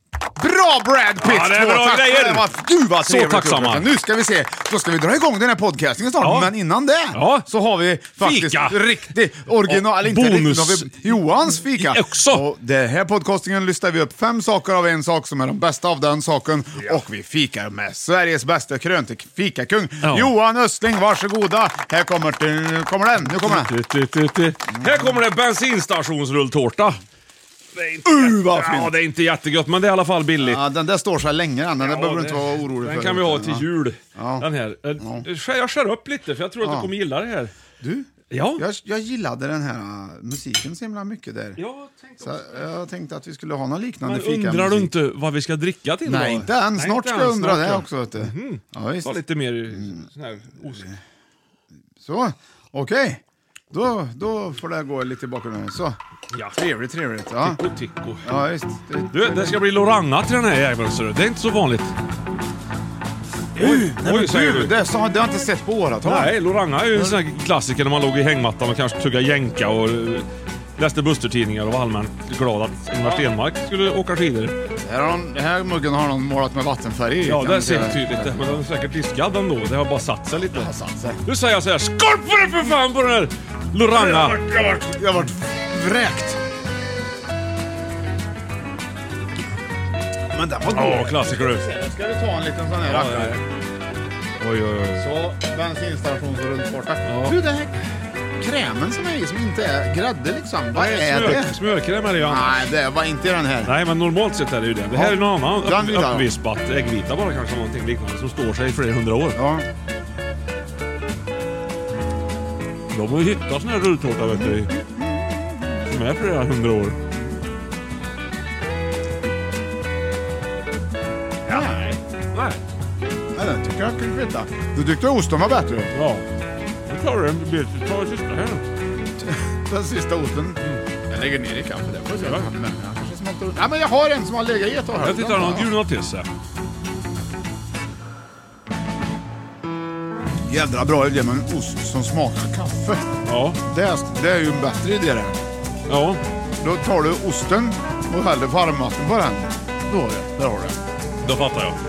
Bra Brad Pitt! Ja, det är två. bra Tack för grejer. det. Vad- Gud vad Så trevligt tacksamma. gjort. Nu ska vi se, då ska vi dra igång den här podcastingen snart, Ja. men innan det Ja. så har vi faktiskt Fika. riktigt original, Och eller inte bonus. riktigt, då har vi Johans fika. I- också. Och den här podcastingen lyssnar vi upp fem saker av en sak som är de bästa av den saken och vi fikar med Sveriges bästa krönte fikakung, Ja. Johan Östling. Varsågoda, här kommer, nu kommer den, nu kommer den. Du, du, du, du. Här kommer det bensinstationsrulltårta. Det är inte Uh, jätte- vad fint. Ja, det är inte jättegött, men det är i alla fall billigt. Ja, den där står så här länge den, den där Ja, behöver du det- inte vara orolig för. Den kan vi ha till Ja. jul. Ja. Den här. Eh, skär- Jag skär upp lite, för jag tror att du Ja. kommer gilla det här. Du, Ja. jag, jag gillade den här äh, musiken så himla mycket där. Jag tänkte Så äh, jag tänkte att vi skulle ha någon liknande Men fika. undrar du inte vad vi ska dricka till Nej, då? inte än. Nej, Snart inte ska jag än, undra snart, det ja. också. Mm. Vet du. Ja, visst. Ta lite mer eh, sån här os... Så, okej. Då, då får det gå lite i bakgrunden. Så, Ja. trevligt, trevligt. Ja, Tico, tico. ja visst. Det, Du, det ska bli Loranga till den här jäveln ser du. Det är inte så vanligt. Oj, oj säger du, du. det, så, det har jag inte sett på åratal. Nej, Loranga är ju en sån här klassiker när man låg i hängmattan och kanske tuggade jänka och eh, läste Buster-tidningar och var allmänt glad att Ingmar Stenmark skulle åka skidor. Här har någon, den här muggen har någon målat med vattenfärg i, Ja, kan det man ser säga. jag tydligt. Men den är säkert diskad ändå. Det har bara satt sig Det lite. har satt sig. Nu säger jag så här. Skål på dig för fan på den här Loranga! Jag har varit, jag har varit vräkt. Men den var god. Ja, klassiker du. Ska du ta en liten sån här rackare? Oj, oj, oj. Så, bensinstationsrulltårta. Ja. Du, den här krämen som är i, som inte är grädde liksom. Vad är Smör, det? Smörkräm är det ja. Nej, det var inte i den här. Nej men normalt sett är det ju det. Det här är någon annan Den vill jag ha. upp- uppvispat äggvita bara kanske någonting liknande som står sig i flera hundra år. Ja. De har ju hittat såna här rulltårta vet du. Som är flera hundra år. Nej. Nej. Nej, den tycker jag kunde veta. Du tyckte osten var bättre. Ja. Nu klarar du en bit. Ta den sista här nu. Den sista osten. Jag lägger ner i kaffet. Jag får se. Ja. Mm. Men jag kanske smakar ut- Nej, men jag har en som har legat i ett tag. här. Jag tittar om någon gulnar till sig. Jädra bra idé med en ost som smakar kaffe. Ja. Det är, det är ju en bättre idé det. Ja. Då tar du osten och häller varmvatten på den. Då har du, där har du. Då fattar jag.